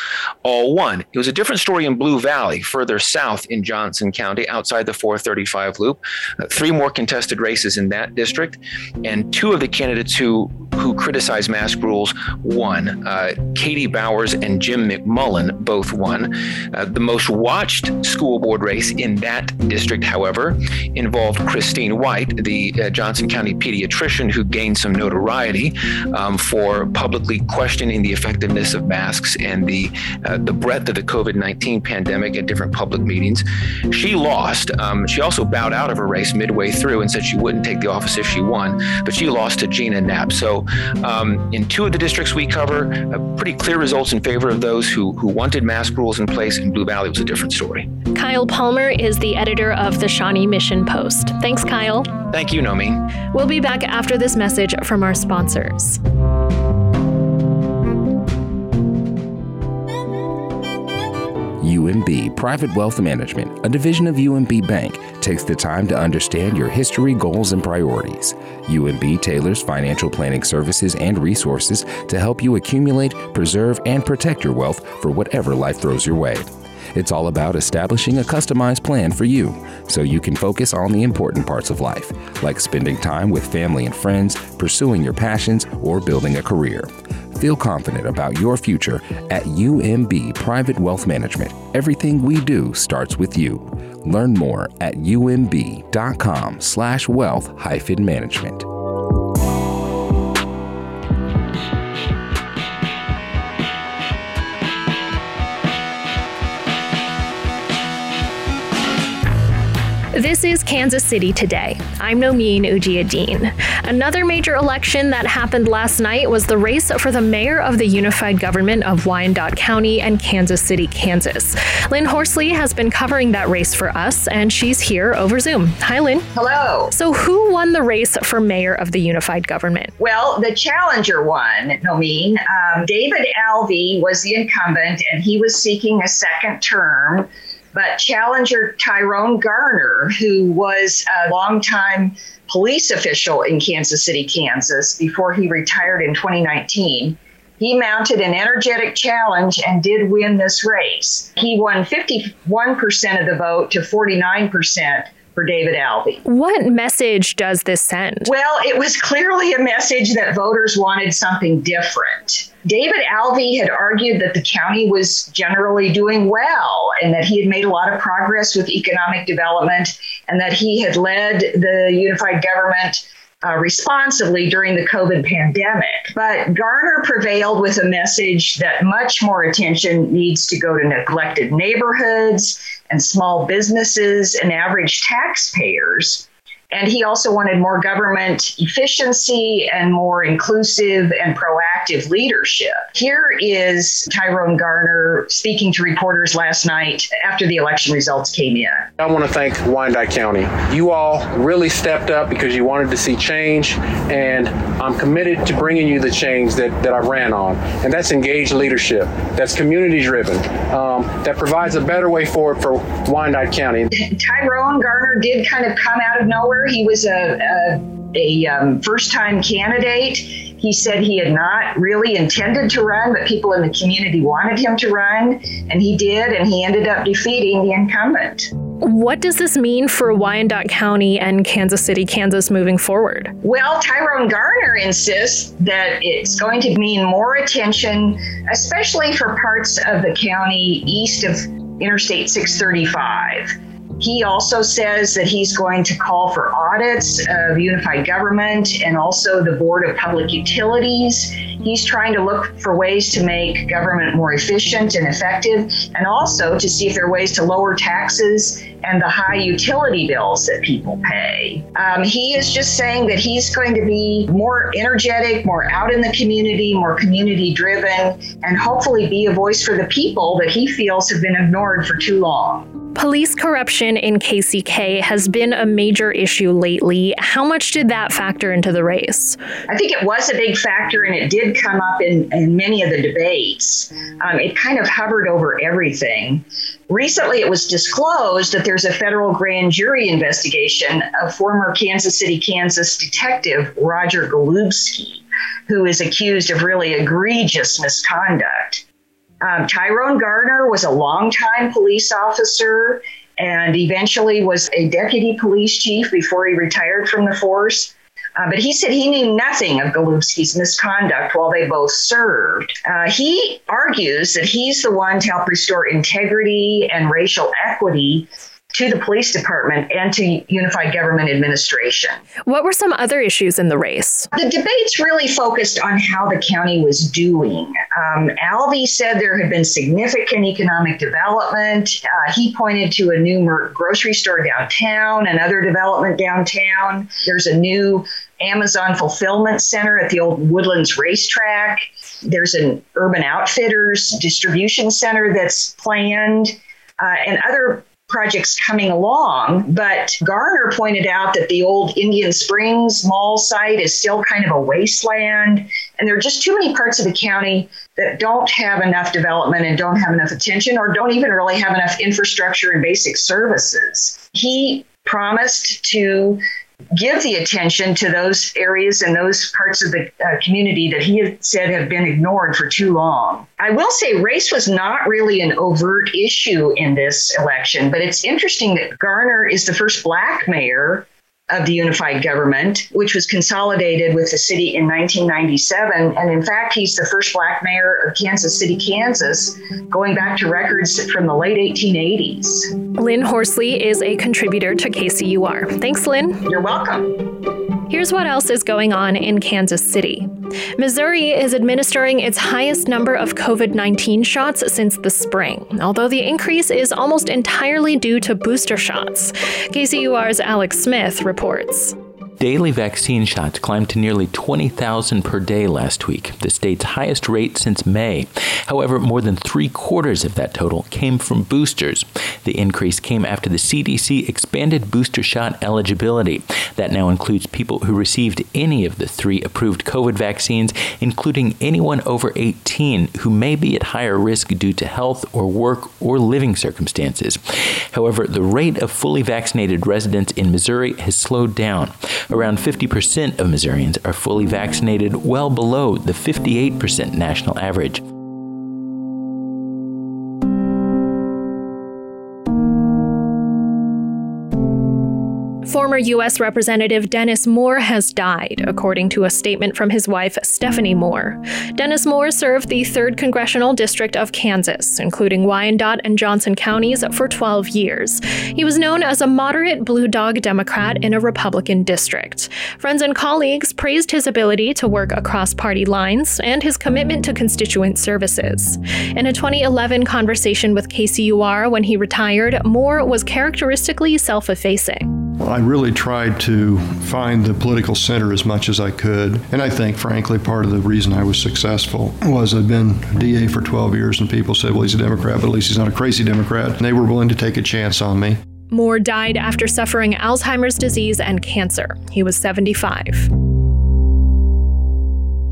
all won. It was a different story in Blue Valley, further south in Johnson County, outside the 435 loop. Uh, three more contested races in that district, and two of the candidates who who criticized mask rules won. Uh, Katie Bowers and Jim McMullen both won. Uh, the most watched school board race in that district, however, involved Christine White, the uh, Johnson County pediatrician who gained some notoriety um, for publicly questioning the effectiveness of masks and the uh, the breadth of the COVID 19 pandemic at different public meetings. She lost. Um, she also bowed out of her race midway through and said she wouldn't take the office if she won, but she lost to Gina Knapp. So, um, in two of the districts we cover, uh, pretty clear results in favor of those who, who wanted mask rules in place. In Blue Valley, was a different story. Kyle Palmer is the editor of the Shawnee Mission Post. Thanks, Kyle. Thank you, Nomi. We'll be back after this message from our sponsors. UMB Private Wealth Management, a division of UMB Bank, takes the time to understand your history, goals, and priorities. UMB tailors financial planning services and resources to help you accumulate, preserve, and protect your wealth for whatever life throws your way. It's all about establishing a customized plan for you so you can focus on the important parts of life, like spending time with family and friends, pursuing your passions, or building a career. Feel confident about your future at UMB Private Wealth Management. Everything we do starts with you. Learn more at umb.com slash wealth hyphen management. This is Kansas City Today. I'm Nomin Ujiyediin. Another major election that happened last night was the race for the mayor of the unified government of Wyandotte County and Kansas City, Kansas. Lynn Horsley has been covering that race for us, and she's here over Zoom. Hi, Lynn. Hello. So, who won the race for mayor of the unified government? Well, the challenger won, Nomin. Um, David Alvey was the incumbent, and he was seeking a second term. But challenger Tyrone Garner, who was a longtime police official in Kansas City, Kansas, before he retired in 2019, he mounted an energetic challenge and did win this race. He won 51% of the vote to 49% for David Alvey. What message does this send? Well, it was clearly a message that voters wanted something different. David Alvey had argued that the county was generally doing well and that he had made a lot of progress with economic development and that he had led the unified government uh, responsibly during the COVID pandemic. But Garner prevailed with a message that much more attention needs to go to neglected neighborhoods and small businesses and average taxpayers. And he also wanted more government efficiency and more inclusive and proactive leadership. Here is Tyrone Garner speaking to reporters last night after the election results came in. I want to thank Wyandotte County. You all really stepped up because you wanted to see change, and I'm committed to bringing you the change that, that I ran on. And that's engaged leadership, that's community driven, um, that provides a better way forward for Wyandotte County. Tyrone Garner did kind of come out of nowhere he was a, a, a um, first time candidate. He said he had not really intended to run, but people in the community wanted him to run, and he did, and he ended up defeating the incumbent. What does this mean for Wyandotte County and Kansas City, Kansas moving forward? Well, Tyrone Garner insists that it's going to mean more attention, especially for parts of the county east of Interstate 635. He also says that he's going to call for audits of unified government and also the Board of Public Utilities. He's trying to look for ways to make government more efficient and effective, and also to see if there are ways to lower taxes and the high utility bills that people pay. Um, he is just saying that he's going to be more energetic, more out in the community, more community driven, and hopefully be a voice for the people that he feels have been ignored for too long. Police corruption in KCK has been a major issue lately. How much did that factor into the race? I think it was a big factor and it did come up in, in many of the debates. Um, it kind of hovered over everything. Recently, it was disclosed that there's a federal grand jury investigation of former Kansas City, Kansas detective Roger Golubski. who is accused of really egregious misconduct. Um, Tyrone Garner was a longtime police officer and eventually was a deputy police chief before he retired from the force. Uh, but he said he knew nothing of Golubski's misconduct while they both served. Uh, he argues that he's the one to help restore integrity and racial equity to the police department and to unified government administration. What were some other issues in the race? The debates really focused on how the county was doing. Um, Alvey said there had been significant economic development. Uh, he pointed to a new grocery store downtown, another development downtown. There's a new Amazon fulfillment center at the old Woodlands racetrack. There's an Urban Outfitters distribution center that's planned. Uh, and other projects coming along. But Garner pointed out that the old Indian Springs mall site is still kind of a wasteland. And there are just too many parts of the county that don't have enough development and don't have enough attention or don't even really have enough infrastructure and basic services. He promised to give the attention to those areas and those parts of the uh, community that he had said have been ignored for too long. I will say race was not really an overt issue in this election, but it's interesting that Garner is the first black mayor of the unified government, which was consolidated with the city in 1997. And in fact, he's the first black mayor of Kansas City, Kansas, going back to records from the late 1880s. Lynn Horsley is a contributor to KCUR. Thanks, Lynn. You're welcome. Here's what else is going on in Kansas City. Missouri is administering its highest number of COVID 19 shots since the spring, although the increase is almost entirely due to booster shots. KCUR's Alex Smith reports. Daily vaccine shots climbed to nearly 20,000 per day last week, the state's highest rate since May. However, more than three quarters of that total came from boosters. The increase came after the CDC expanded booster shot eligibility. That now includes people who received any of the three approved COVID vaccines, including anyone over 18 who may be at higher risk due to health or work or living circumstances. However, the rate of fully vaccinated residents in Missouri has slowed down. Around 50% of Missourians are fully vaccinated, well below the 58% national average. Former U.S. Representative Dennis Moore has died, according to a statement from his wife, Stephanie Moore. Dennis Moore served the 3rd Congressional District of Kansas, including Wyandotte and Johnson counties, for 12 years. He was known as a moderate blue dog Democrat in a Republican district. Friends and colleagues praised his ability to work across party lines and his commitment to constituent services. In a 2011 conversation with KCUR when he retired, Moore was characteristically self effacing. I really tried to find the political center as much as I could. And I think, frankly, part of the reason I was successful was I'd been DA for 12 years, and people said, well, he's a Democrat, but at least he's not a crazy Democrat. And they were willing to take a chance on me. Moore died after suffering Alzheimer's disease and cancer. He was 75.